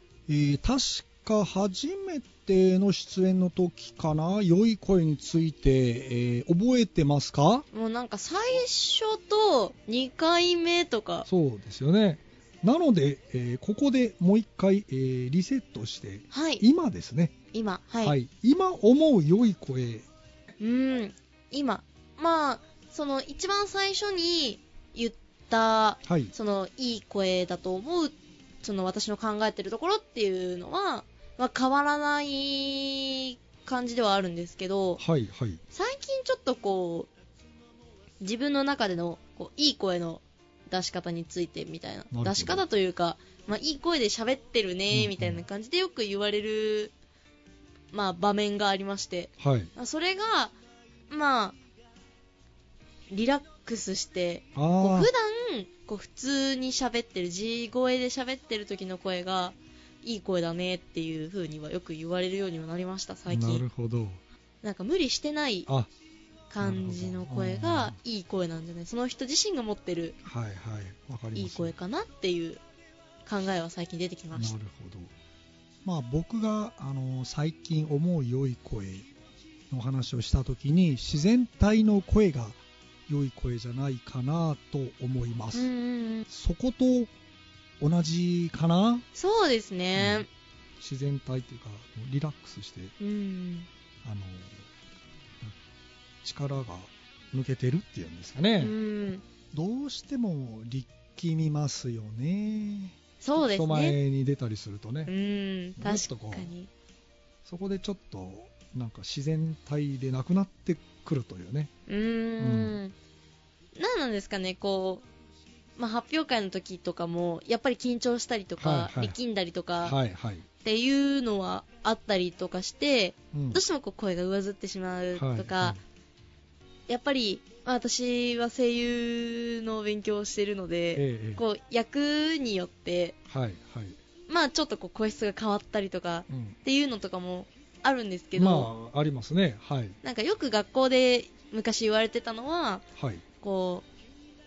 えー確か初めての出演の時かな良い声について、えー覚えてますかもうなんか最初と2回目とかそうですよねなので、えーここでもう一回、えーリセットしてはい今ですね、今は、はいい今思う良い声うん今まあその一番最初に言ったはいそのいい声だと思うその私の考えてるところっていうのは、まあ、変わらない感じではあるんですけどはいはい最近ちょっとこう自分の中でのこういい声の出し方についてみたいなほど出し方というか、まあ、いい声で喋ってるうんうねんみたいな感じでよく言われる、まあ、場面がありましてはいあそれがまあリラックスしてあこうー普段こう普通に喋ってる地声で喋ってる時の声がいい声だねっていう風にはよく言われるようにはなりました最な近るほどなんか無理してないあ感じの声なるほがいい声なんじゃないその人自身が持ってるはいはいわかりますいい声かなっていう考えは最近出てきなまるしほたどまあ僕があの最近思う良い声の話をした時に自然体の声が良い声じゃないかなと思います、うんうんうんそこと同じかなそうですね自然体というかリラックスしてうんあの力が抜けてるっていうんですかねう、んどうしても力みますよねそうです人ね前に出たりするとね、うんもっとこ確うかにそこでちょっとなんか自然体でなくなってくるというねうーん。なんなんですかね、こう、まあ、発表会の時とかも、やっぱり緊張したりとか、はいはい力んだりとかっはいはい、ていうのはあったりとかして、うんどうしてもこう声が上ずってしまうとか、はいやっぱり、まあ、私は声優の勉強をしてるので、ええええこう役によって、はいはい、まあ、ちょっとこう声質が変わったりとかうんっていうのとかもあるんですけど、まあありますねはいなんかよく学校で昔言われてたのは、はいこ